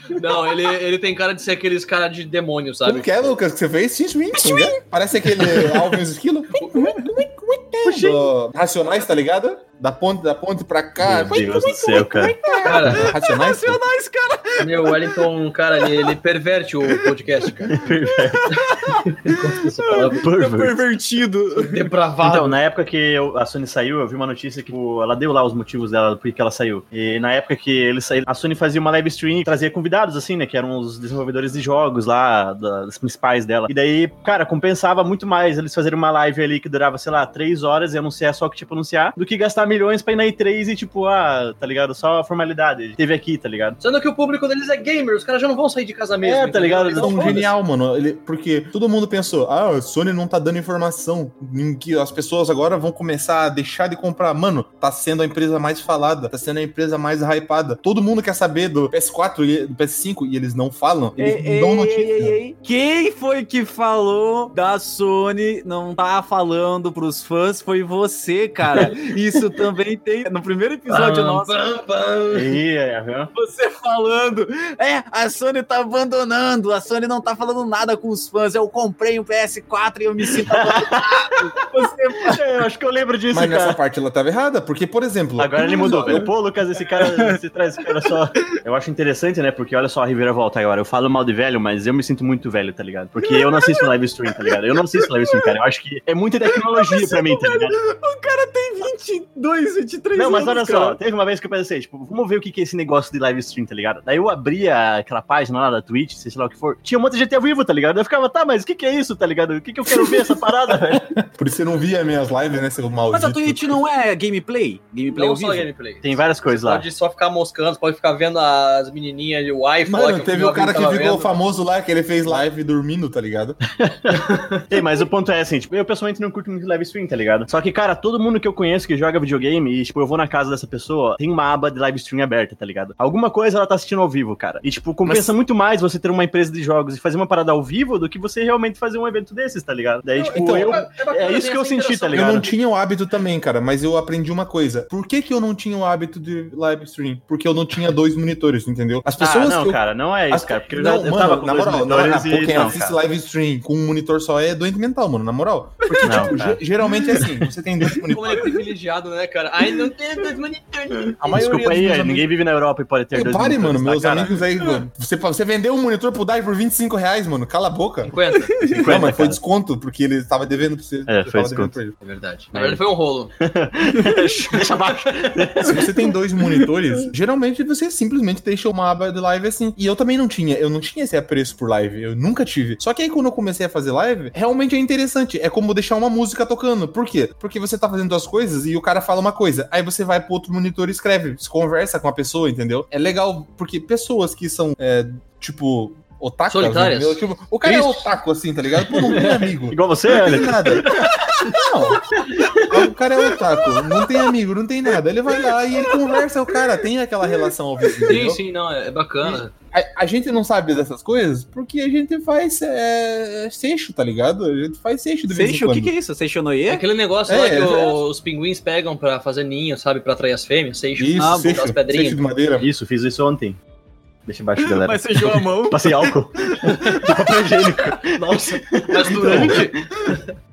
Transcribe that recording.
Não, ele, ele tem cara de ser aqueles cara de demônio, sabe? Como que é, Lucas, que você fez? Sim, swing, swing. Parece aquele Alvin e os Esquilo. Do Racionais, tá ligado? Da ponte, da ponte pra cá. Meu Deus do céu, cara. é? Cara, Racionais? pô? Meu, o Wellington, é um cara, ele, ele perverte o podcast, cara. Pervert. Tá Pervertido. Depravado. Então, na época que eu- a Sony saiu, eu vi uma notícia que tipo, ela deu lá os motivos dela, por que ela saiu. E na época que ele saiu, a Sony fazia uma live stream e trazia convidados, assim, né? Que eram os desenvolvedores de jogos lá, da- das principais dela. E daí, cara, compensava muito mais eles fazerem uma live ali que durava, sei lá, três horas e anunciar só o que tipo anunciar, do que gastar milhões pra ir na E3 e, tipo, ah, tá ligado? Só a formalidade. Teve aqui, tá ligado? Sendo que o público quando eles é gamer, os caras já não vão sair de casa mesmo. É, tá entendeu? ligado? Eles Eles Então, não são vão- genial, mano. Ele, porque todo mundo pensou, ah, a Sony não tá dando informação. Ninguém- As pessoas agora vão começar a deixar de comprar. Mano, tá sendo a empresa mais falada, tá sendo a empresa mais hypada. Todo mundo quer saber do PS4 e do PS5 e eles não falam. Eles não dão notícia. Quem foi que falou da Sony não tá falando pros fãs? Foi você, cara. Isso também tem no primeiro episódio nosso. Pam, pam. Ih, é, viu? Você falando, é, a Sony tá abandonando, a Sony não tá falando nada com os fãs. Eu comprei um PS4 e eu me sinto abandonado. Você É, eu acho que eu lembro disso, Mas nessa cara. parte ela tava errada, porque, por exemplo. Agora ele mudou, Eu- velho. Pô, Lucas, esse cara, esse, tra- esse cara só. Eu acho interessante, né? Porque olha só a Ribeira volta agora. Eu falo mal de velho, mas eu me sinto muito velho, tá ligado? Porque eu não assisto live stream, tá ligado? Eu não assisto live stream, cara. Eu acho que é muita tecnologia pra mim, tá ligado? o cara tem 22, 23 Não, mas anos, olha cara. só, teve uma vez que eu pensei, tipo, vamos ver o que que é esse negócio de live stream, tá ligado? Daí eu abria aquela página lá da Twitch, sei lá o que for, tinha um monte de GTA vivo, tá ligado? Eu ficava, tá, mas o que que é isso, tá ligado? O que que eu quero ver essa parada, velho? Por isso você não via minhas lives, né, seu maldito. Mas a Twitch não é gameplay? Gameplay é Não ao só vivo? gameplay. Tem várias coisas lá. Pode só ficar moscando, pode ficar vendo as menininhas de Wi-Fi. lá Mano, que teve um meu o cara que amigo ficou tava vendo. famoso lá, que ele fez live dormindo, tá ligado? Ei, mas o ponto é assim, tipo, eu pessoalmente não curto muito live stream, tá ligado? Só que, cara, todo mundo que eu conheço que joga videogame e, tipo, eu vou na casa dessa pessoa, tem uma aba de live stream aberta, tá ligado? Alguma coisa ela tá assistindo ao vivo, cara. E, tipo, compensa muito mais você ter uma empresa de jogos e fazer uma parada ao vivo do que você realmente fazer um evento desses, tá ligado? Daí, tipo, então, eu. bacana é ver isso que eu essa senti, tá interação. ligado? Eu não tinha o hábito também, cara, mas eu aprendi uma coisa. Por que, que eu não tinha o hábito de live stream? Porque eu não tinha dois monitores, entendeu? As Ah, pessoas não, que eu... cara, não é isso, as- cara. Porque eu, não, já, eu mano, tava com na dois moral, na, na, monitores pô, e. quem Não, assiste cara. live stream com um monitor só é doente mental, mano, na moral. Porque, Não, tipo, cara. ge- geralmente é assim, você tem dois Como ele é monitores, privilegiado, né, cara? Ai, não tem dois monitores. a maioria Desculpa dos aí, meus aí, amigos- ninguém vive na Europa e pode ter Ei, dois Pare, mano, monitores, meus tá, cara? amigos aí. Você, você vendeu um monitor pro Dai por 25 reais, mano. Cala a boca. 50. não, mas foi cara. desconto, porque ele tava devendo pra você. É, Você foi tava devendo desconto. pra ele. É verdade. Na verdade, foi um rolo. Deixa abaixo. Se você tem dois monitores, geralmente você simplesmente deixa uma aba de live assim. E eu também não tinha, eu não tinha esse apreço por live, eu nunca tive. Só que aí quando eu comecei a fazer live, realmente é interessante. É como deixar uma música tocando. Por quê? Porque você tá fazendo duas coisas e o cara fala uma coisa. Aí você vai pro outro monitor e escreve, se conversa com a pessoa, entendeu? É legal, porque pessoas que são, é, tipo. Otaku, Solitárias. Tipo, o cara é otaku, assim, tá ligado? Pô, não tem amigo. Igual você, olha. Não tem nada. Não. O cara é otaku, não tem amigo, não tem nada. Ele vai lá e ele conversa, o cara tem aquela relação ao vivo. Sim, entendeu? sim, não, é bacana. A, a gente não sabe dessas coisas porque a gente faz é, seixo, tá ligado? A gente faz seixo de vez em Seixo, o quando. que, que é isso? Seixo É Noie? aquele negócio lá É, que é. o- os pinguins pegam pra fazer ninho, sabe? Pra atrair as fêmeas, sei Isso, Ah, seixo, as pedrinhas. seixo de madeira. Isso, fiz isso ontem. Deixa embaixo, galera. Mas sujou a mão. Passei álcool. De papel higiênico. Nossa, mas Então, durante.